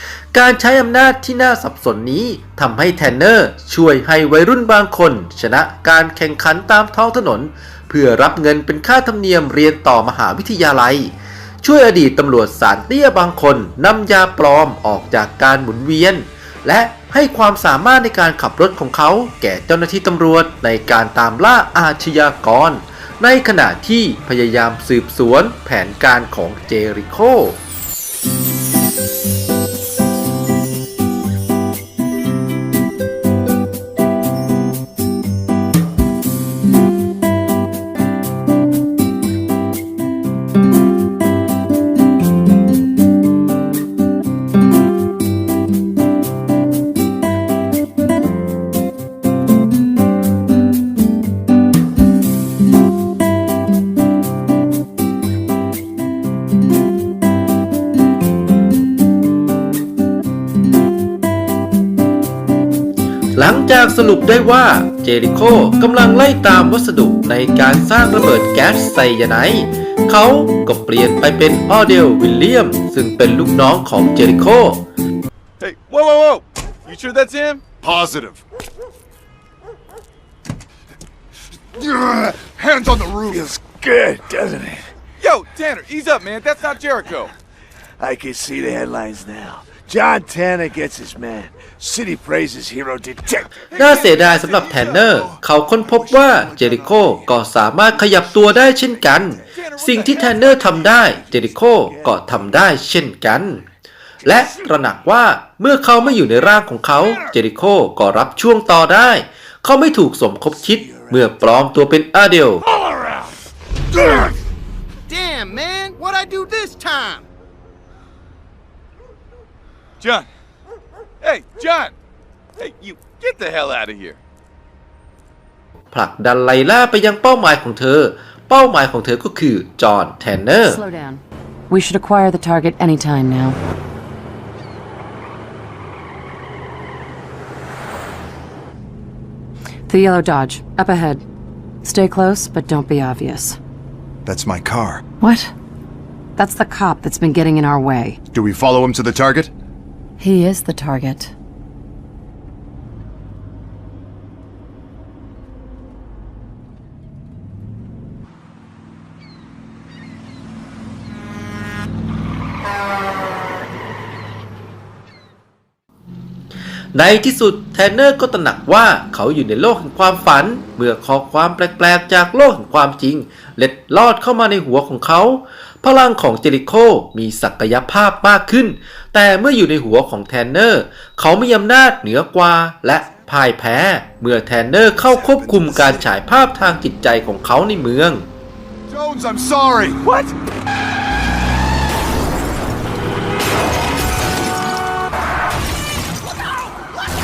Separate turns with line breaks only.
การใช้อำนาจที่น่าสับสนนี้ทำให้แทนเนอร์ช่วยให้วัยรุ่นบางคน ชนะการแข่งขันตามท้องถนน เพื่อรับเงินเป็นค่าธรรมเนียมเรียนต่อมหาวิทยาลัย ช่วยอดีตตำรวจสารเตี้ยบางคนนำยาปลอมออกจากการหมุนเวียน และให้ความสามารถในการขับรถของเขา แก่เจ้าหน้าที่ตำรวจในการตามล่าอาชญากร ในขณะที่พยายามสืบสวนแผนการของเจริโค จากสรุปได้ว่าเจริโคกำลังไล่ตามวัสดุในการสร้างระเบิดแก๊สไซยาไนด์เขาก็เปลี่ยนไปเป็นออเดลวิลเลียม ซึ่งเป็นลูกน้องของเจริโค
Hey, whoa, whoa, whoa! You sure that's him?
Positive. Ugh, Hands on the roof.
Feels good, doesn't it?
Yo, Tanner, ease up, man. That's not Jericho.
I can see the headlines now. John Tanner gets his man. City praises hero detective.
น่าเสียดายสำหรับแทนเนอร์ เขาค้นพบว่าเจริโคก็สามารถขยับตัวได้เช่นกัน สิ่งที่แทนเนอร์ทำได้ เจริโคก็ทำได้เช่นกัน และตระหนักว่าเมื่อเขาไม่อยู่ในร่างของเขา เจริโคก็รับช่วงต่อได้ เขาไม่ถูกสมคบคิดเมื่อปลอมตัวเป็นอาเดล
Damn, man, what'd I do this time?
John! Hey, John! Hey, you! Get the hell out of here!
ผลักดันไลล่าไปยังเป้าหมายของเธอ
Slow down. We should acquire the target anytime now. The yellow Dodge, up ahead. Stay close, but don't be obvious.
That's my car.
What? That's the cop that's been getting in our way.
Do we follow him to the target?
He is the target.
ใน ที่สุดแทนเนอร์ก็ตระหนักว่าเขาอยู่ในโลกแห่งความฝันเมื่อข้อความแปลกๆจากโลกแห่งความจริงเล็ดลอดเข้ามาในหัวของเขาพลังของเจริโคมีศักยภาพมากขึ้น แต่เมื่ออยู่ในหัวของแทนเนอร์ เขามีอำนาจเหนือกว่าและพ่ายแพ้ เมื่อแทนเนอร์เข้าควบคุมการฉายภาพทางจิตใจของเขาในเมือง
Jones, I'm sorry.
What?